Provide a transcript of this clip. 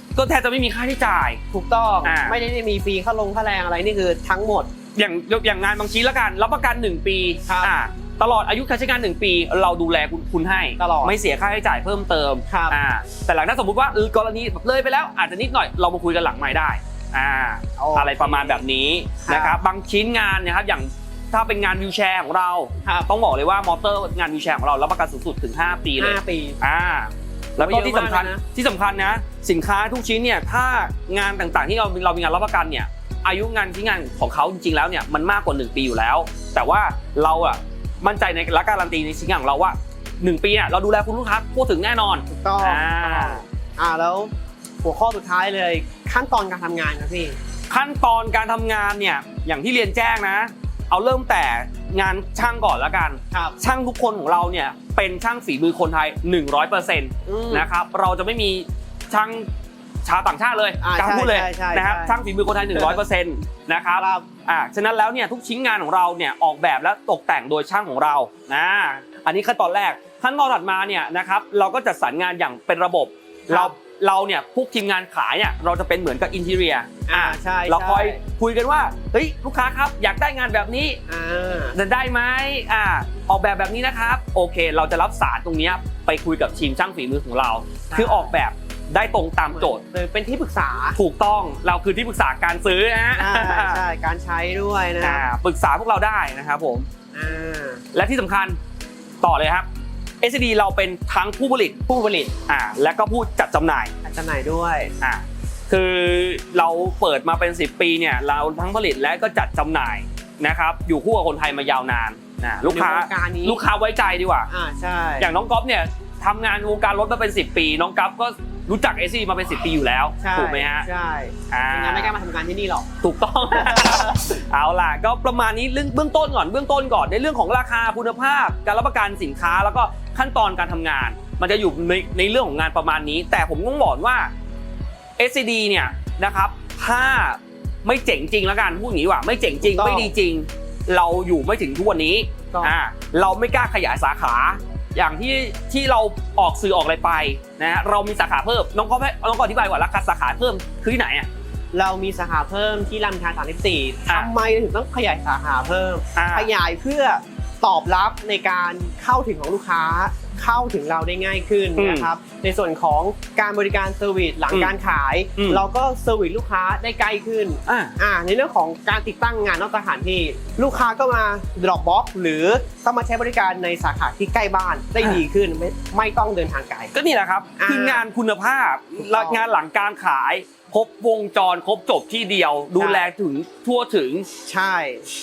ก็แทบจะไม่มีค่าใช้จ่าย ถูกต้องอ่า ไม่ได้มีฟรีค่าลงค่าแรงอะไรนี่คือทั้งหมด อย่างอย่างงานบางชิ้นละกันรับประกัน 1 ปีครับ อ่าตลอดอายุการใช้งาน 1 ปี เราดูแลคุณคุณให้ตลอด ไม่เสียค่าใช้จ่ายเพิ่มเติมครับ อ่าแต่หลังถ้าสมมุติว่าเออกรณีแบบเลยไปแล้วอาจจะนิดหน่อยเรามาคุยกันหลังไม่ได้อ่าโอเคอะไรประมาณแบบนี้ครับ นะครับบางชิ้นงานนะครับอย่างถ้าเป็นงานวิวแชร์ของเรา ครับต้องบอกเลยว่ามอเตอร์งานวิวแชร์ของเรารับประกันสูงสุดถึง 5 ปีเลยห้าปี อ่าแล้วก็เยอะที่สำคัญมากเลยนะ ที่สำคัญนะ สินค้าทุกชิ้นเนี่ยถ้างานต่างๆที่เราเรามีงานรับประกันเนี่ยอายุงานที่งานของเขาจริงๆแล้วเนี่ยมันมากกว่า 1 ปีอยู่แล้ว แต่ว่าเราอะมั่นใจในและการันตีในชิ้นงานของเราว่า 1 ปีเนี่ยเราดูแลคุณลูกค้าทั่วถึงแน่นอนถูกต้องอ่าอ่าแล้วหัวข้อสุดท้ายเลยขั้นตอนการทำงานครับพี่ขั้นตอนการทำงานเนี่ยอย่างที่เรียนแจ้งนะ เอาเริ่มแต่งานช่างก่อนละกันครับช่างทุกคนของเราเนี่ยเป็นช่างฝีมือคนไทย 100%อืมนะครับเราจะไม่มี ช่างชาวต่างชาติเลยอ่าการพูดเลยใช่ใช่นะครับใช่ช่างฝีมือคนไทย 100%นะครับครับ อ่าฉะนั้นแล้วเนี่ยทุกชิ้นงานของเราเนี่ยออกแบบและตกแต่งโดยช่างของเรานะอันนี้ขั้นตอนแรกขั้นตอนถัดมาเนี่ยนะครับเราก็จัดสรรงานอย่างเป็นระบบ ครับ เราเราเนี่ยพวกทีมงานขายเนี่ยเราจะเป็นเหมือนกับอินทีเรียอ่าใช่เราคอยใช่คุยกันว่าเฮ้ยลูกค้าครับอยากได้งานแบบนี้ อ่า จะได้ไหมอ่า ออกแบบแบบนี้นะครับ โอเค เราจะรับสารตรงเนี้ยไปคุยกับทีมช่างฝีมือของเรา คือออกแบบ ได้ตรงตามโจทย์ เลยเป็นที่ปรึกษาถูกต้องเราคือที่ปรึกษาการซื้อนะฮะใช่ใช่การใช้ด้วยนะคอ่ารับปรึกษาพวกเราได้นะครับผม อ่าและที่สำคัญต่อเลยครับ SCD เราเป็นทั้งผู้ผลิตผู้ผลิตอ่าและก็ผู้จัดจำหน่ายการจำหน่ายด้วย อ่าคือเราเปิดมาเป็น 10 ปีเนี่ยเราทั้งผลิตและก็จัดจำหน่ายนะครับอยู่คู่กับคนไทยมายาวนานนะลูกค้าในวงการนี้ ลูกค้าไว้ใจดีกว่า อ่าใช่อย่างน้องก๊อฟเนี่ยทำงานวงการรถมาเป็น 10 ปี น้องก๊อฟก็ รู้จักเอซีมาเป็น10ปีอยู่แล้วใช่ถูกไหมฮะใช่อ่า ไม่งั้นไม่กล้ามาทำงานที่นี่หรอก ถูกต้อง เอาล่ะ ก็ประมาณนี้เรื่องเบื้องต้นก่อนเบื้องต้นก่อนในเรื่องของราคาคุณภาพ การรับประกันสินค้าแล้วก็ขั้นตอนการทำงาน มันจะอยู่ในในเรื่องของงานประมาณนี้ แต่ผมต้องบอกว่า SCD เนี่ยนะครับถ้าไม่เจ๋งจริงแล้วกันพูดอย่างนี้ดีกว่าไม่เจ๋งจริงถูกต้องไม่ดีจริง เราอยู่ไม่ถึงทุกวันนี้ก็อ่าเราไม่กล้าขยายสาขา อย่างที่ที่เราออกสื่อออกอะไรไปนะฮะเรามีสาขาเพิ่มน้องก็ให้น้องก็อธิบายว่าราคาสาขาเพิ่มคือที่ไหนอะเรามีสาขาเพิ่มที่รามอินทรา34อะทำไมถึงต้องขยายสาขาเพิ่มอ่าขยายเพื่อตอบรับในการเข้าถึงของลูกค้า เข้าถึงเราได้ง่ายขึ้นอืมนะครับในส่วนของการบริการเซอร์วิสหลังอืมการขายอืมเราก็เซอร์วิสลูกค้าได้ใกล้ขึ้นอ่าอ่าในเรื่องของการติดตั้งงานนอกสถานที่ ลูกค้าก็มา drop box หรือต้องมาใช้บริการในสาขาที่ใกล้บ้านได้อ่าดีขึ้นไม่ไม่ต้องเดินทางไกลก็นี่แหละครับอ่าคืองานคุณภาพถูกต้องและงานหลังการขายครบวงจรครบจบที่เดียว ดูแลถึงทั่วถึงใช่